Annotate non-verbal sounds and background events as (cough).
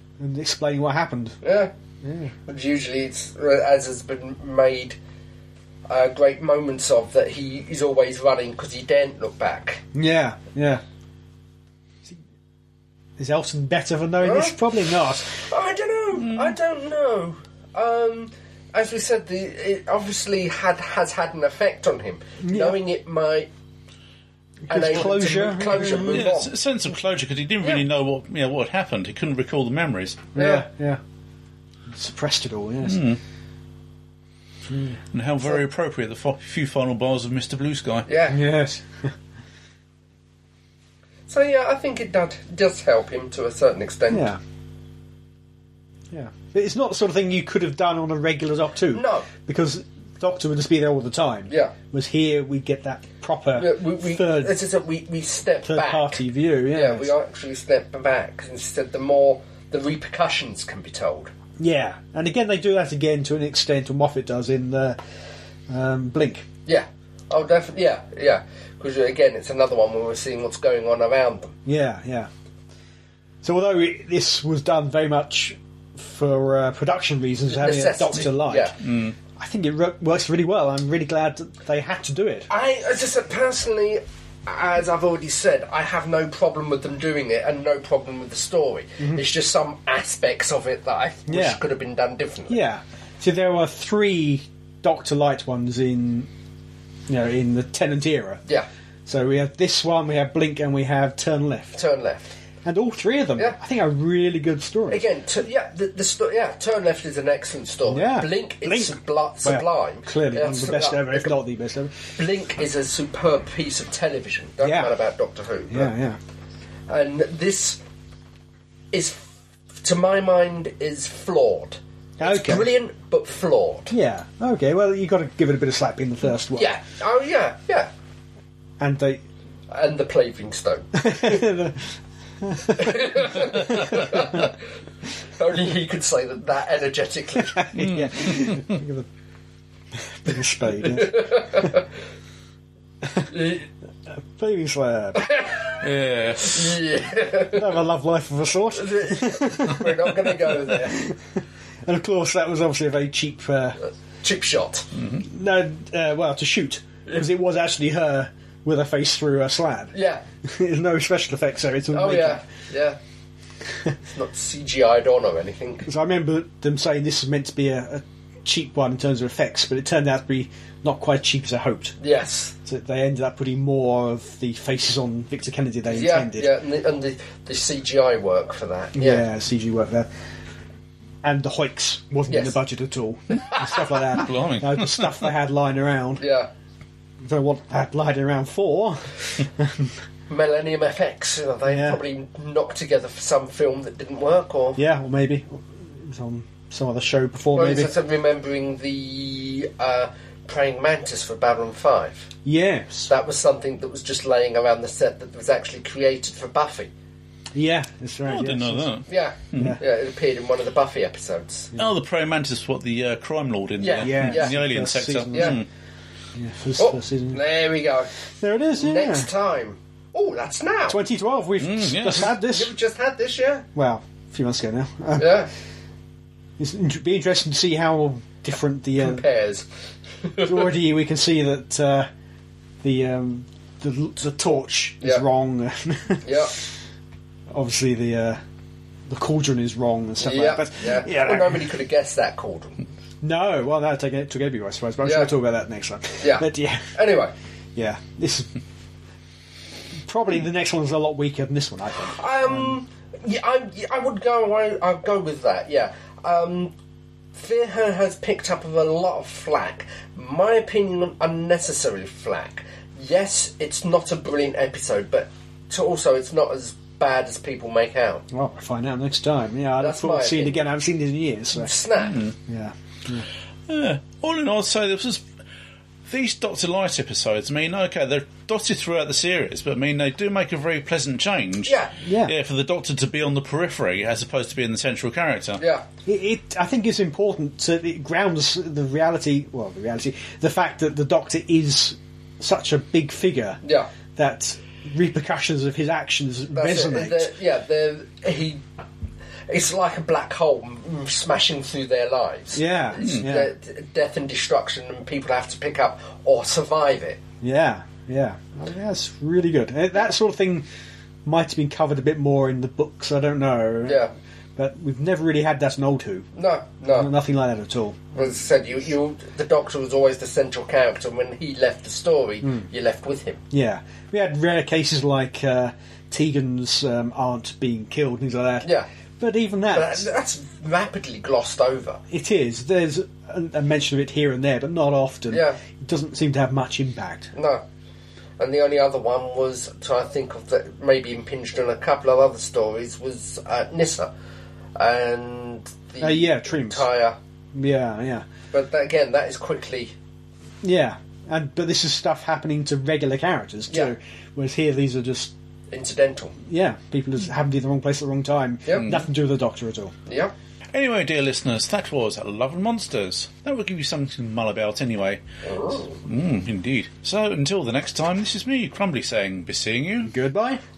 and explaining what happened. yeah. But usually, it's uh, as has been made uh, great moments of that he is always running because he daren't look back. Yeah, yeah. Is Elton better for knowing this? Huh? Probably not. I don't Hmm. know. I don't know. Um, as we said, the, it obviously had has had an effect on him. Yeah. Knowing it might enable him to closure, move- closure, yeah, move Yeah, on. s- sense of closure because he didn't really Yeah. know what you know, what had happened. He couldn't recall the memories, Yeah, Hmm. yeah. Suppressed it all, yes. and how very appropriate the fo- few final bars of Mister Blue Sky. Yeah. Yes. So yeah, I think it does does help him to a certain extent. Yeah. Yeah. But it's not the sort of thing you could have done on a regular Doc 2. No. Because Doctor would just be there all the time. Yeah. Was here we get that proper Yeah, We, we, third, as I said, we, we step third back. party view, yes. Yeah, we actually step back. Instead, the more the repercussions can be told. Yeah. And again, they do that again to an extent, or Moffat does in the um, Blink. Yeah. Oh, definitely. Yeah, yeah. Because again, it's another one where we're seeing what's going on around them. Yeah, yeah. So although it, this was done very much for uh, production reasons, having a Necessity, Doctor Light, yeah. I think it ro- works really well. I'm really glad that they had to do it. I as I said, personally, as I've already said, I have no problem with them doing it and no problem with the story. It's just some aspects of it that I wish Mm-hmm. Yeah. could have been done differently. Yeah. So there were three Doctor Light ones in, you know, in the Tennant era. Yeah. So we have this one, we have Blink, and we have Turn Left, Turn left and all three of them, Yeah. I think, are really good stories. again. T- yeah, the, the sto- yeah. Turn left is an excellent story. Yeah. Blink is Blink. subli- Well, sublime. clearly, Yeah, one of the best sublime. ever, if not the best ever. Blink is a superb piece of television. Don't Yeah. matter about Doctor Who. but- Yeah, yeah. and this is, to my mind, is flawed. It's Okay. brilliant, but flawed. Yeah. Okay. Well, you got to give it a bit of slap in the first one. Yeah. Oh yeah. Yeah. And they. (laughs) And the plaving stone. Only he could say that (laughs) that energetically. yeah. Give a bit of spade. Yeah. Paving slab. Yes, Yeah. uh, Have a love life of a sort. (laughs) We're not going to go there. And of course, that was obviously a very cheap. Uh, Chip shot. no, uh, well, to shoot because it was actually her with her face through a slab. (laughs) Yeah. There's no special effects there. It's all Oh makeup. yeah. Yeah. (laughs) It's not CGI'd on or anything. So I remember them saying this is meant to be a, a cheap one in terms of effects, but it turned out to be not quite cheap as I hoped. Yes. So they ended up putting more of the faces on Victor Kennedy they Yeah. intended. Yeah. And the, and the, the CGI work for that. yeah. Yeah. CG work there. And the hoiks wasn't in Yes. the budget at all. And stuff like (laughs) that. Blimey. No, the stuff they had lying around. Yeah. Don't know what they had lying around for. Millennium FX. You know, they Yeah. probably knocked together for some film that didn't work or. Yeah, or maybe it was on some other show before. Well, maybe it's just remembering the uh, praying mantis for Baron Five. Yes. That was something that was just laying around the set that was actually created for Buffy. Yeah, that's Oh, right. I yes, didn't know yes. that. Yeah, Yeah. yeah, it appeared in one of the Buffy episodes. Oh, the praying mantis, what the uh, crime lord in Yeah, the, yeah. in Yeah. the alien First sector. season, Yeah. Mm. Yeah, first, Oh, first season. there we go. There it is. Yeah. Next time. Oh, that's now. 2012. We've yeah. just had this. You've just had this, yeah? Well, a few months ago now. Uh, Yeah. It's in- be interesting to see how different the. Uh, (laughs) Compares. already we can see that uh, the um, the the torch is Yeah. wrong. (laughs) Yeah. Obviously the. Uh, the cauldron is wrong and stuff Yeah. like that. yeah. But, yeah, Well, no. nobody could have guessed that cauldron. no, well, that took, it took everybody, I suppose, but I'm sure Yeah. we'll talk about that next time. Yeah. But yeah, Anyway, yeah. This is probably the next one's a lot weaker than this one, I think. um, yeah, I, yeah, I would go away, I'd go with that, yeah. Um, Fear Her has picked up a lot of flack. My opinion, unnecessary flack. Yes, it's not a brilliant episode, but to also it's not as bad as people make out. Well, we'll find out next time. Yeah, I look That's forward my to seeing it opinion. again. I haven't seen it in years, so Snap. yeah. Yeah. All in all, so this was these Doctor Light episodes. I mean, okay, they're dotted throughout the series, but I mean, they do make a very pleasant change. Yeah. Yeah. Yeah, for the Doctor to be on the periphery as opposed to being the central character. Yeah. It, it, I think it's important to it grounds the reality. Well, the reality, the fact that the Doctor is such a big figure Yeah. that repercussions of his actions That's it. resonate. They're- yeah, they're, he. It's like a black hole mm, smashing through their lives. (clears throat) yeah, Hmm. yeah, The- the death and destruction, and people have to pick up or survive it. yeah, yeah. I think that's really good. Uh, That sort of thing might have been covered a bit more in the books. I don't know. Yeah. but we've never really had that in old Who. No, no. Nothing like that at all. As I said, you, you, the Doctor was always the central character. and When he left the story, you're left with him. Yeah, we had rare cases like uh, Tegan's um, aunt being killed, things like that. Yeah. But even But uh, that, that's rapidly glossed over. It is. There's a, a mention of it here and there, but not often. Yeah. It doesn't seem to have much impact. No. And the only other one was, trying to think of that, maybe impinged on a couple of other stories, was uh, Nissa. And the Uh, yeah, Trims. entire. Yeah, yeah, But that, again, that is quickly. yeah. And but this is stuff happening to regular characters too. Yeah. Whereas here, these are just incidental. yeah, people just happen to be in the wrong place at the wrong time. Yep. Nothing to do with the Doctor at all. Yeah. Anyway, dear listeners, that was Love and Monsters. That will give you something to mull about anyway. Oh. Mm, indeed. So until the next time, this is me, Crumbly, saying, be seeing you. Goodbye.